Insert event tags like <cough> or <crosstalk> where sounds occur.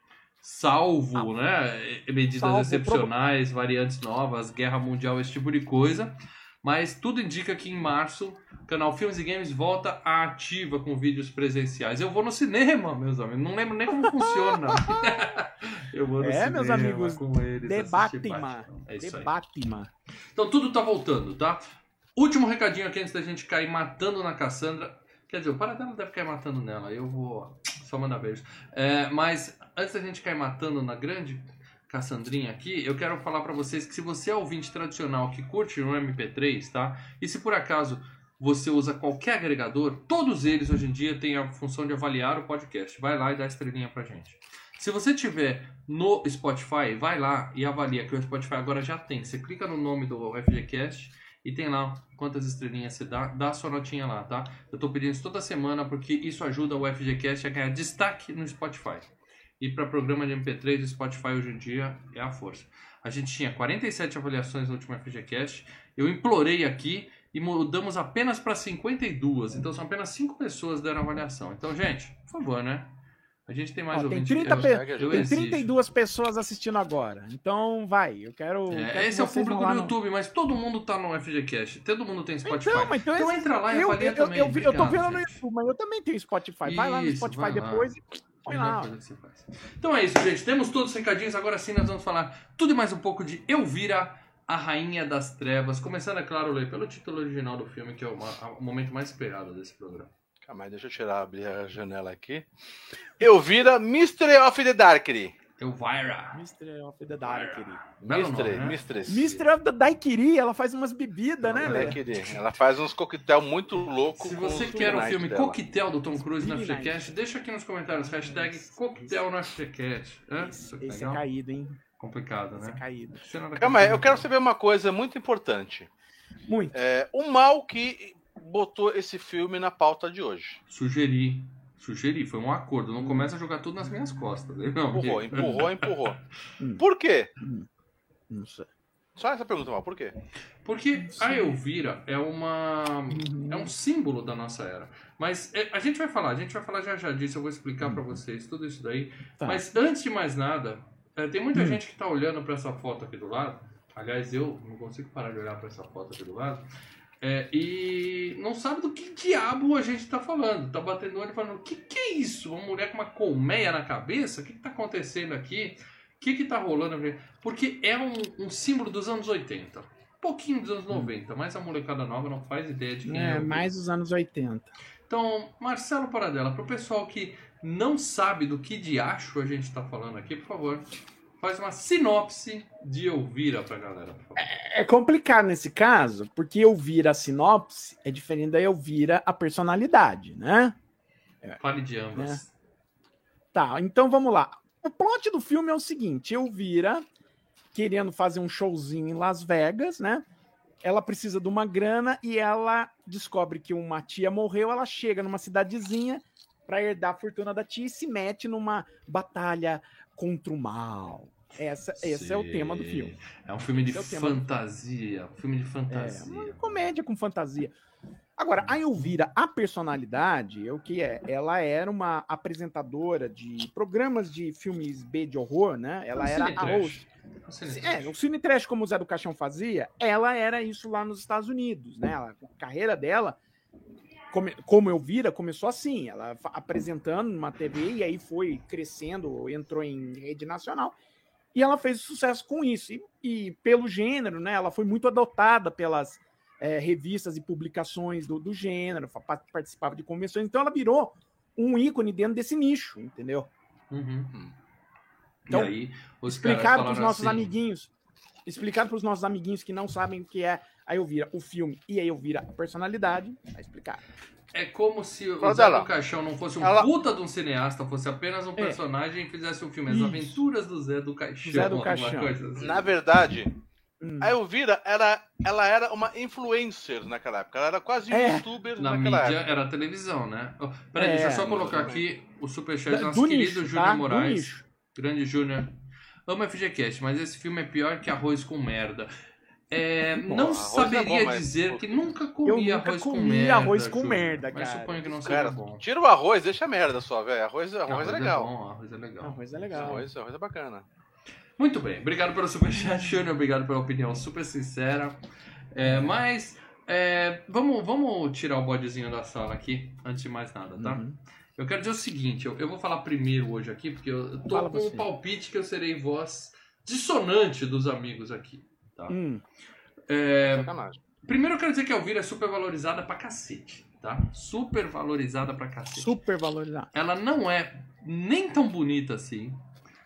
salvo, né, medidas Salvo excepcionais, variantes novas, guerra mundial, esse tipo de coisa. Mas tudo indica que em março, o canal Filmes e Games volta à ativa com vídeos presenciais. Eu vou no cinema, meus amigos. Não lembro nem como funciona. <laughs> Eu vou no É, cinema meus amigos, com eles. Batman. É isso. Então tudo tá voltando, tá? Último recadinho aqui antes da gente cair matando na Cassandra. Quer dizer, o Paradela deve cair matando nela, eu vou só mandar beijos. É, mas antes da gente cair matando na grande Cassandrinha aqui, eu quero falar pra vocês que se você é ouvinte tradicional que curte no MP3, tá? E se por acaso você usa qualquer agregador, todos eles hoje em dia têm a função de avaliar o podcast. Vai lá e dá estrelinha pra gente. Se você tiver no Spotify, vai lá e avalia, que o Spotify agora já tem. Você clica no nome do FGCast e tem lá quantas estrelinhas você dá, dá sua notinha lá, tá? Eu tô pedindo isso toda semana porque isso ajuda o FGCast a ganhar destaque no Spotify. E para programa de MP3, o Spotify hoje em dia é a força. A gente tinha 47 avaliações no último FGCast. Eu implorei aqui e mudamos apenas para 52. Então são apenas 5 pessoas que deram avaliação. Então, gente, por favor, né? A gente tem mais Ó, tem ouvintes. 30 eu- pe- eu Tem exijo. 32 pessoas assistindo agora. Então, vai. Eu quero. É, quero que esse é o público do no- YouTube, mas todo mundo tá no FGCast. Todo mundo tem Spotify. Então, mas então, Então entra lá e eu, avalia eu, também. eu, vi- eu tô Obrigado, vendo no gente. YouTube, mas eu também tenho Spotify. Vai lá no Spotify lá. depois e põe Melhor lá. coisa que você faz. Então é isso, gente. Temos todos os recadinhos. Agora sim nós vamos falar tudo e mais um pouco de Elvira, a Rainha das Trevas. Começando, é claro, Lê, pelo título original do filme, que é o, o momento mais esperado desse programa. Calma aí, deixa eu tirar, abrir a janela aqui. Eu vira Mystery of the Darkly. Elvira. Mystery of the Daiquiri. Mystery, né? Mistress. Mystery of the Daiquiri, ela faz umas bebidas, né? Daiquiri. Ela faz uns coquetel muito loucos. Se você quer o filme dela. Coquetel do Tom Cruise Midnight. FGCast, deixa aqui nos comentários. Hashtag Coquetel no FGCast. Hã? Isso que Esse é caído, hein? Complicado, Esse é né? caído. Calma aí, eu quero saber uma coisa muito importante. Muito. É, o mal que botou esse filme na pauta de hoje. Sugeri. Sugeri, foi um acordo. Não começa a jogar tudo nas minhas costas. né? Não, Empurrou, empurrou, <laughs> empurrou. Hum. Por quê? Não sei. Só essa pergunta, mal. Por quê? Porque a. Elvira é uma. É um símbolo da nossa era. Mas é, a gente vai falar, a gente vai falar já já disso, eu vou explicar pra vocês tudo isso daí. Tá. Mas antes de mais nada, é, tem muita Hum. gente que tá olhando pra essa foto aqui do lado. Aliás, eu não consigo parar de olhar pra essa foto aqui do lado. É, e não sabe do que diabo a gente tá falando. Tá batendo o olho falando: o que, que é isso? Uma mulher com uma colmeia na cabeça? O que, que tá acontecendo aqui? O que, que tá rolando? Porque é um, um símbolo dos anos 80. Um pouquinho dos anos 90, mas a molecada nova não faz ideia de quem é. É, o- mais os anos 80. Então, Marcelo Paradela, pro pessoal que não sabe do que de acho a gente tá falando aqui, por favor, faz uma sinopse de Elvira pra galera, por favor. É complicado nesse caso, porque Elvira a sinopse é diferente da Elvira a personalidade, né? Fale de ambas. Tá, então vamos lá. O plot do filme é o seguinte: Elvira, querendo fazer um showzinho em Las Vegas, né? Ela precisa de uma grana e ela descobre que uma tia morreu. Ela chega numa cidadezinha para herdar a fortuna da tia e se mete numa batalha contra o mal. Essa, esse é o tema do filme. É um filme de Esse é fantasia. Um filme de É, fantasia. uma comédia com fantasia. Agora, a Elvira, a personalidade, é o que é? Ela era uma apresentadora de programas de filmes B de horror, né? Ela era a host. É, o Cine Trash, como o Zé do Caixão fazia, ela era isso lá nos Estados Unidos, né? Ela- a carreira dela, come- como Elvira, começou assim, ela apresentando numa TV e aí foi crescendo, entrou em rede nacional. E ela fez sucesso com isso. E, e pelo gênero, né? Ela foi muito adotada pelas é, revistas e publicações do, do gênero, participava de convenções. Então ela virou um ícone dentro desse nicho, entendeu? Uhum. Então, e aí, os Explicado para os nossos assim, amiguinhos. Explicado para os nossos amiguinhos que não sabem o que é a Elvira, o filme e a Elvira, a personalidade. Vai explicar. É como se o Zé do Caixão não fosse um Ela- puta de um cineasta, fosse apenas um É. personagem e fizesse um filme. As Isso. aventuras do Zé do Caixão. Zé do alguma Caixão. coisa assim. Na verdade, Hum. a Elvira era, ela era uma influencer naquela época. Ela era quase um É. youtuber Na naquela mídia época. era televisão, né? Oh, peraí, É, deixa eu só colocar aqui o superchat do do nosso querido nicho, Júnior tá? Do Moraes. Grande Júnior. Amo FGCast, mas esse filme é pior que arroz com merda. É, Bom, não arroz é saberia bom, mas- dizer que nunca Eu comi nunca arroz com comi merda. arroz com merda, Mas cara. suponho que não seja Cara, bom. tira o arroz, deixa a merda só, velho. Arroz, arroz, é legal. bom, arroz é legal. Arroz é legal. Arroz, arroz é bacana. Muito bem, obrigado pelo superchat, Júnior. Obrigado pela opinião super sincera. É, mas é, vamos, vamos tirar o bodezinho da sala aqui, antes de mais nada, tá? Uhum. Eu quero dizer o seguinte, eu, eu vou falar primeiro hoje aqui, porque eu tô Fala com você. o palpite que eu serei voz dissonante dos amigos aqui. Tá? Hum. É, Sacanagem. primeiro eu quero dizer que a Elvira é super valorizada pra cacete, tá? Super valorizada pra cacete. Super valorizado. Ela não é nem tão bonita assim,